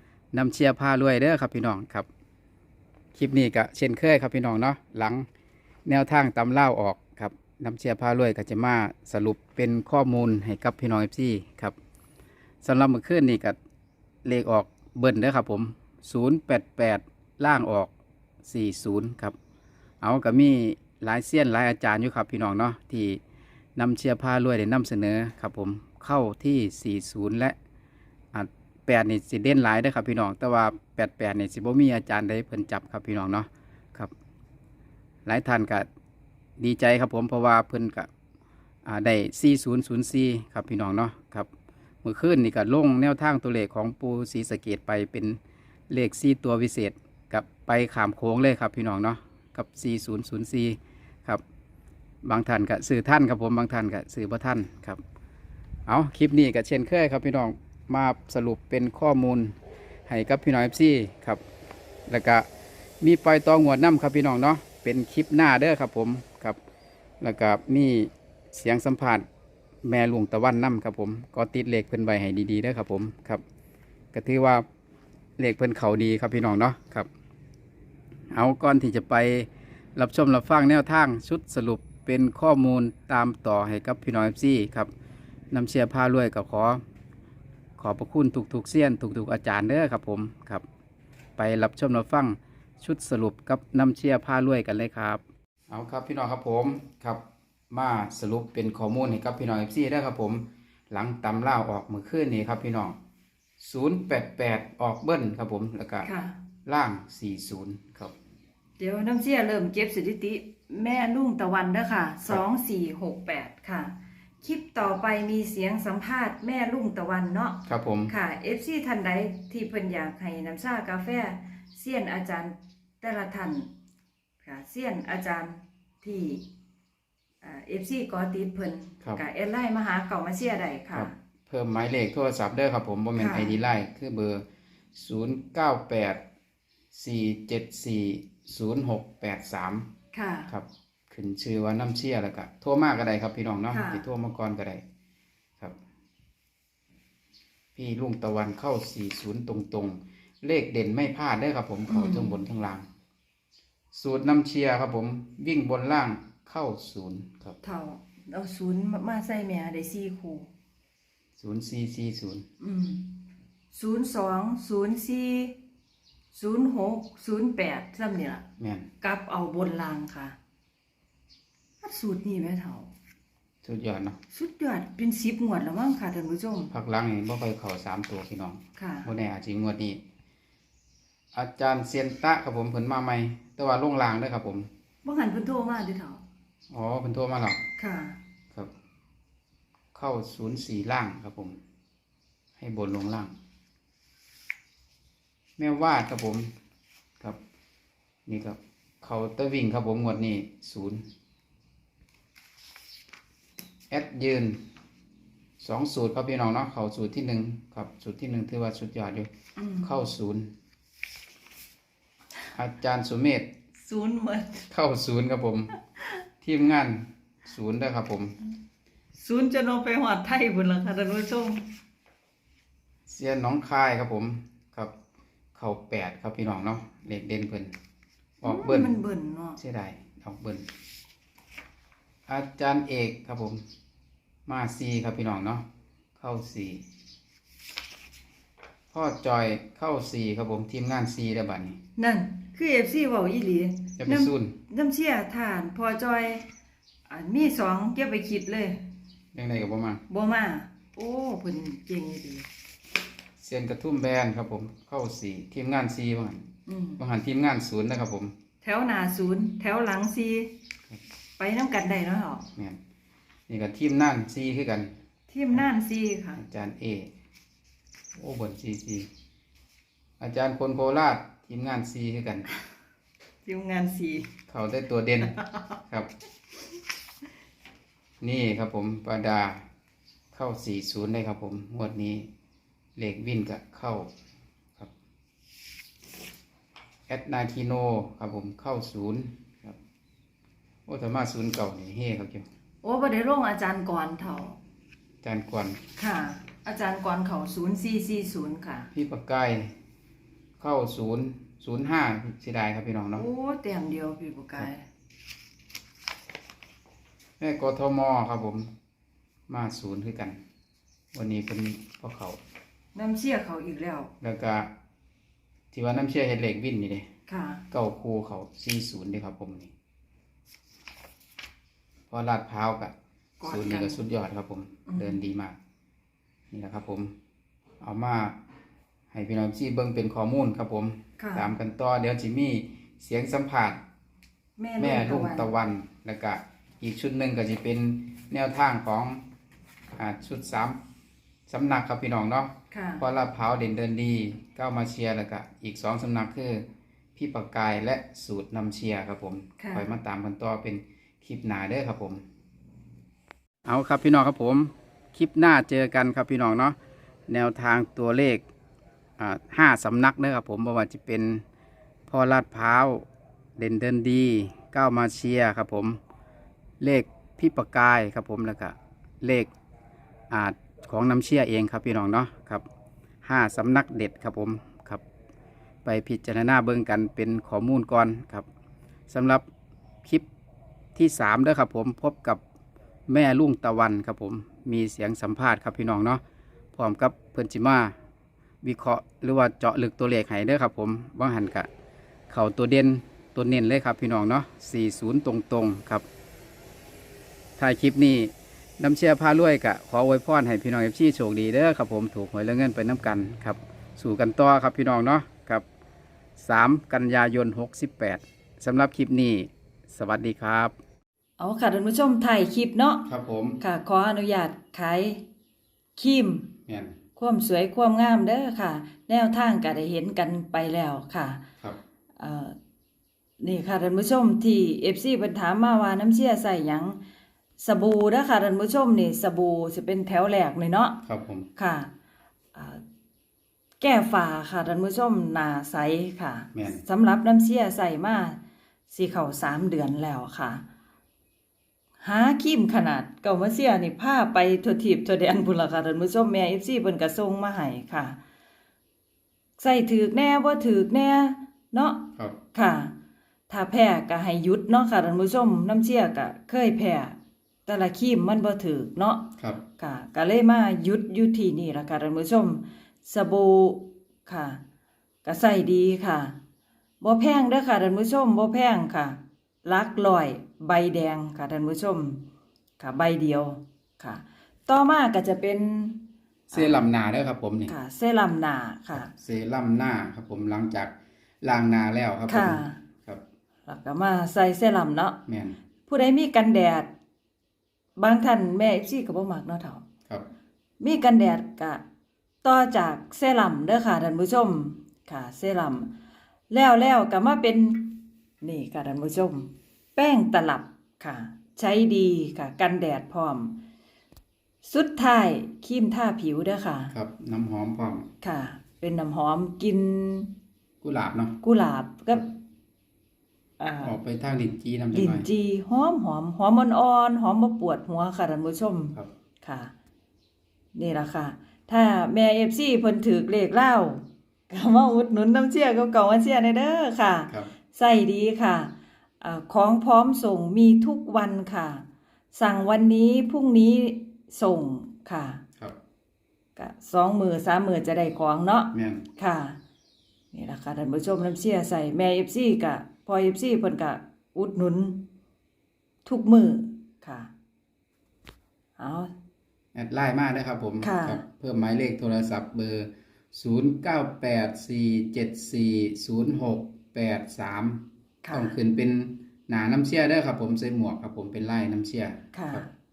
น้ำเชียร์พารวยเด้อครับพี่น้องครับ คลิปนี้ก็เช่นเคยครับพี่น้องเนาะหลังแนวทางตำเล่าออกครับน้ำเชียร์พารวยก็จะมาสรุปเป็นข้อมูลให้กับพี่น้องเอฟซีครับสำหรับเมื่อคืนนี้ก็เลขออกเบิ้ลเด้อครับผม 088 ล่างออก 40 ครับ เอาก็มีหลายเซียนหลายอาจารย์อยู่ครับพี่น้องเนาะที่ นำเชียร์พารวยได้นำเสนอครับผมเข้าที่ 40 และอ่า8นี่สิเด่นหลายเด้ครับพี่น้อง แต่ว่า88นี่สิบ่มีอาจารย์ใดเพิ่นจับครับพี่น้องเนาะครับ หลายท่านก็ดีใจครับผมเพราะว่าเพิ่นก็อ่าได้4004ครับพี่น้องเนาะครับเมื่อคืนนี่ก็ลงแนวทางตัวเลขของปูศรีสะเกดไปเป็นเลข4ตัววิเศษกับไปขามโค้งเลยครับพี่น้องเนาะกับ4004ครับ บางท่านก็สื่อท่านครับผมบางท่านก็สื่อพระท่านครับ เอาคลิปนี้ก็เช่นเคยครับพี่น้องมาสรุปเป็นข้อมูลให้กับพี่น้องเอฟซีครับ แล้วก็มีปล่อยตองวดน้ำครับพี่น้องเนาะเป็นคลิปหน้าเด้อครับผมครับ แล้วก็มีเสียงสัมผัสแม่หลวงตะวันน้ำครับผมก็ติดเลขเพิ่นไว้ให้ดีๆเด้อครับผมครับก็ถือว่าเลขเพิ่นเขาดีครับพี่น้องเนาะครับ เอาก่อนที่จะไปรับชมรับฟังแนวทางชุดสรุป เป็นข้อมูลตามต่อให้กับพี่น้องเอฟซีครับนำเชียร์พารวยกับขอ ขอบพระคุณทุกๆเสี้ยนทุกๆอาจารย์เด้อครับผมครับ ไปรับชมรับฟังชุดสรุปกับนำเชียร์พารวยกันเลยครับ เอาครับพี่น้องครับผมครับ มาสรุปเป็นข้อมูลให้กับพี่น้องเอฟซีได้อครับผม หลังตำล่าวออกเมื่อคืนนี้ครับพี่น้อง088ออกเบิ้ลครับผมแล้วก็ค่ะ ล่าง40ครับ เดี๋ยวน้ำเชี่ยเริ่มเก็บสถิติ แม่ลุ่งตะวันเด้อค่ะสองสี่หกแปดค่ะ คลิปต่อไปมีเสียงสัมภาษณ์แม่ลุ่งตะวันเนาะครับผม ค่ะเอฟซีท่านใดที่เพิ่นอยากให้น้ำชากาแฟเซียนอาจารย์แต่ละท่านค่ะเซียนอาจารย์ที่เอฟซีกอติดเพิ่นครับ กับแอดไลน์มาหาเก่ามาเชียร์ได้ครัค่ะบเพิ่มหมายเลขโทรศัพท์เด้อครับผมบ่แม่นค่ะไอดีไลน์คือเบอร์ 0984774063ค่ะ ครับขึ้นชื่อว่าน้ำเชี่ยแล้วก็โทรมาก็ได้ครับ พี่น้องเนาะค่ะที่โทรมาก่อนก็ได้ครับ พี่ลุงตะวันเข้า40ตรงๆ เลขเด่นไม่พลาดเด้อครับ ผมเข้าทั้งบนทั้งล่าง สูตรน้ำเชียร์ครับ ผมวิ่งบนล่างเข้าศูนย์ครับเท่าเอาศูนย์มาใส่แม่ได้สี่คู่ ศูนย์สี่สี่ศูนย์อืมศูนย์สองศูนย์สี่ ศูนย์หกศูนย์แปดซ้ำเนี่ยล่ะแม่นกลับเอาบนรางค่ะสูตรนี้แม่เฒ่า สุดยอดเนาะสุดยอดเป็นสิบงวดแล้วมั้งค่ะท่านผู้ชมพักหลังนี่บ่ค่อยเข้าสามตัวพี่น้องค่ะ บ่แน่อาจสิงวดนี้ อาจารย์เซียนตะครับผมเพิ่นมาใหม่ แต่ว่าลงล่างเด้อครับผม บ่หันเพิ่นโทรมาเด้อเฒ่า อ๋อเพิ่นโทรมาแล้วค่ะ ครับ เข้าศูนย์สี่ล่างครับผม ให้บนลงล่าง แม่วาดครับผมครับ นี่ครับเขาตะวิ่งครับผมงวดนี้ศูนย์แอดยืนสองสูตรครับพี่น้องเนาะเขาสูตรที่หนึ่งครับสูตรที่หนึ่งถือว่าสุดยอดอยู่อืมเข้าศูนย์อาจารย์สุเมธศูนย์หมดเข้าศูนย์ครับผม ทีมงานศูนย์ด้วยครับผม ศูนย์จะลงไปหอดไทยพุ่นล่ะค่ะท่านผู้ชมเซียนหน้องคายครับผมครับ เข้าแปดครับพี่น้องเนาะเลขเด่นเพิ่นออกเบิ้ลมันเบิ่นเนาะเสียดายออกเบิ้ลอาจารย์เอกครับผม มาซีครับพี่น้องเนาะเข้าสี่พ่อจอยเข้าสี่ครับผมทีมงานซีได้บัดนี้ นั่น คือ FC เว้าอีหลีจะไปซุ่นน้ำเชี่ยทานพอจอยอันมีสองเก็บไปคิดเลยยังไงกับผมมาบ่มา โอ้เพิ่นเก่งดีเซียนกระทุ่มแบนครับ ผมเข้าสี่ทีมงานซีบ้างหันอืมบางหันทีมงานศูนย์นะครับ ผมแถวหน้าศูนย์แถวหลังซีไปน้ำกันได้เนาะเหรอเนี่ยนี่ก็ทีมนั่นซีคือกัน ทีมน่านซีค่ะ อาจารย์เอโอ้บนซีซีอาจารย์คนโคราชทีมงานซีคือกัน ทีมงานซีเขาได้ตัวเด่นครับ นี่ครับผมปาดาเข้าสี่ศูนย์ได้ครับผมงวดนี้ เลขวินกับเข้าครับแอดนาคิโนครับผมเข้าศูนย์ครับโอ้ธรรมาศูนย์เก่านี่เฮ่ครับเจ้าโอ้บ่ได้ร่งอาจารย์ก่อนเถ่าอาจารย์กวนค่ะ อาจารย์กรเขา0440ค่ะ พี่ปากไก่เข้าศูนย์ศูนย์ห้าเสียดายครับพี่น้องเนาะโอ้เต็มเดียวพี่บุกายแม่กทมครับผม มาศูนย์คือกัน วันนี้เป็นพ่อเขา น้ำเชี่ยเขาอีกแล้ว แล้วก็ที่ว่าน้ำเชื่อเฮ็ดเหล็กวินนี่เด้ค่ะ เก้าคูเขาสี่ศูนย์เด้ครับผมนี่พอลาดพร้าวกับกอดกัน ศูนย์นี่ก็สุดยอดครับผมอืมเดินดีมาก นี่แหละครับผม เอามาให้พี่น้องที่เบิ่งเป็นข้อมูลครับผม ค่ะ ตามกันต่อเดี๋ยวจิมีเสียงสัมผัส แม่แม่ลุงตะตะวันวัน แล้วก็อีกชุดหนึ่งก็จะเป็นแนวทางของอ่าชุดสามสำนักครับพี่น้องเนาะ ค่ะพอลาดพร้าวเด่นเดินดีก้าวมาเชียร์แล้วก็อีกสองสำนักคือ พี่ปากกายและสูตรนำเชียร์ครับผมค่ะ คอยมาตามกันต่อเป็นคลิปหน้าเด้อครับผม เอาครับพี่น้องครับผม คลิปหน้าเจอกันครับพี่น้องเนาะแนวทางตัวเลขอ่าห้าสำนักเด้อครับผมบ่ว่าจะเป็นพ่อลาดพร้าวเด่นเดินดีก้าวมาเชียร์ครับผม เลขพี่ปากกายครับผมแล้วก็เลขอา ของน้ำเชียเองครับพี่น้องเนาะครับห้าสำนักเด็ดครับผมครับไปพิจารณาเบิ่งกันเป็นข้อมูลก่อนครับสำหรับคลิปที่สามเด้อครับผมพบกับแม่ลุงตะวันครับผมมีเสียงสัมภาษณ์ครับพี่น้องเนาะพร้อมกับเพิ่นจิมาวิเคราะห์หรือว่าเจาะลึกตัวเลขให้เด้อครับผมว่างหันกะเข่าตัวเด่นตัวเน้นเลยครับพี่น้องเนาะ40 ตรงๆครับถ่ายคลิปนี้ น้ำเชียร์พารวยกะขออวยพรให้พี่น้องเอฟซีโชคดีเด้อครับผมถูกหวยและเงินไปน้ำกันครับ สู่กันต่อครับพี่น้องเนาะครับ 3 กันยายน 68สำหรับคลิปนี้ สวัสดีครับ เอาค่ะท่านผู้ชมถ่ายคลิปเนาะครับผมค่ะ ขออนุญาตขายครีมแม่นความสวยความงามเด้อค่ะ แนวทางก็ได้เห็นกันไปแล้วค่ะครับเอ่อนี่ค่ะท่านผู้ชมที่ FC เพิ่นถามมาว่าน้ำเชี่ยใส่หยัง สบู่เด้อค่ะท่านผู้ชมนี่สบู่สิเป็นแถวแรกเลยเนาะครับผมค่ะอ่าแก้ฝาค่ะท่านผู้ชมหน้าใสค่ะแม่น สำหรับน้ำเชี่ยใส่มาสิเข้าสามเดือนแล้วค่ะ หาครีมขนาดเก่ามาเสียนี่ผ้าไปทั่วทีบทั่วแดนพุ่นละค่ะท่านผู้ชมแม่ FC เพิ่นก็ส่งมาให้ค่ะ ใส่ถือกแน่บ่ถือกแน่เนาะ ครับ ค่ะ ถ้าแพ้ก็ให้หยุดเนาะค่ะท่านผู้ชมน้ำเชี่ยก็เคยแพ้ แต่ละครีมมันบ่ถือกเนาะครับค่ะก็เลยมาหยุดอยู่ที่นี่ล่ะค่ะท่านผู้ชมสบู่ค่ะก็ใส่ดีค่ะบ่แพงเด้อค่ะท่านผู้ชมบ่แพงค่ะหลักร้อยใบแดงค่ะท่านผู้ชม ค่ะใบเดียวค่ะ ต่อมาก็จะเป็นเซรั่มหนาเด้อครับ ผมนี่ค่ะ เซรั่มหน้าค่ะ เซรั่มหน้าครับ ผมหลังจากล้างหนาแล้วครับผมค่ะครับแล้วก็มาใส่เซรั่มเนาะแม่นผู้ใดมีกันแดด บางท่านแม่ FC ก็บ่มักเนาะเฒ่าครับ มีกันแดดกะต่อจากเซรั่มเด้อค่ะท่านผู้ชมค่ะ เซรั่มแล้วแล้วก็มาเป็นนี่ค่ะท่านผู้ชม แป้งตลับค่ะ ใช้ดีค่ะ กันแดดพร้อม สุดท้ายครีมทาผิวเด้อค่ะ ครับ น้ำหอมพร้อมค่ะ เป็นน้ำหอมกลิน กุหลาบเนาะกุหลาบกับ อ่าออกไปทางลิ้นจีน้ำจังกลิ่นหน่อย จีหอมหอมหอมอ่อนๆหอมบ่ปวดหัวค่ะท่านผู้ชมครับ ค่ะ นี่ล่ะค่ะ ถ้าแม่เอฟซีเพิ่นถือเลขเล่าก็มาอุดหนุนน้ำเชี่ยกับเก่ามาเชี่ยในเด้อค่ะ ครับ ใส่ดีค่ะอาของพร้อมส่งมีทุกวันค่ะ สั่งวันนี้พรุ่งนี้ส่งค่ะครับก็สองมือสามมือจะได้ของเนาะ แม่นค่ะ นี่ล่ะค่ะท่านผู้ชมน้ำเชี่ยใส่แม่เอฟซีกะพ อเอฟซีเพิ่นกะอุดหนุน ทุกมือค่ะ เอาแอดไลน์มาได้อครับผมค่ะครับเพิ่มหมายเลขโทรศัพท์เบอร์ 0984740683ค่ะ ต้องขึ้นเป็นหนาน้ำเชี่ยเด้อครับผมใส่หมวกครับผมเป็นไล่น้ำเชี่ยค่ะครับ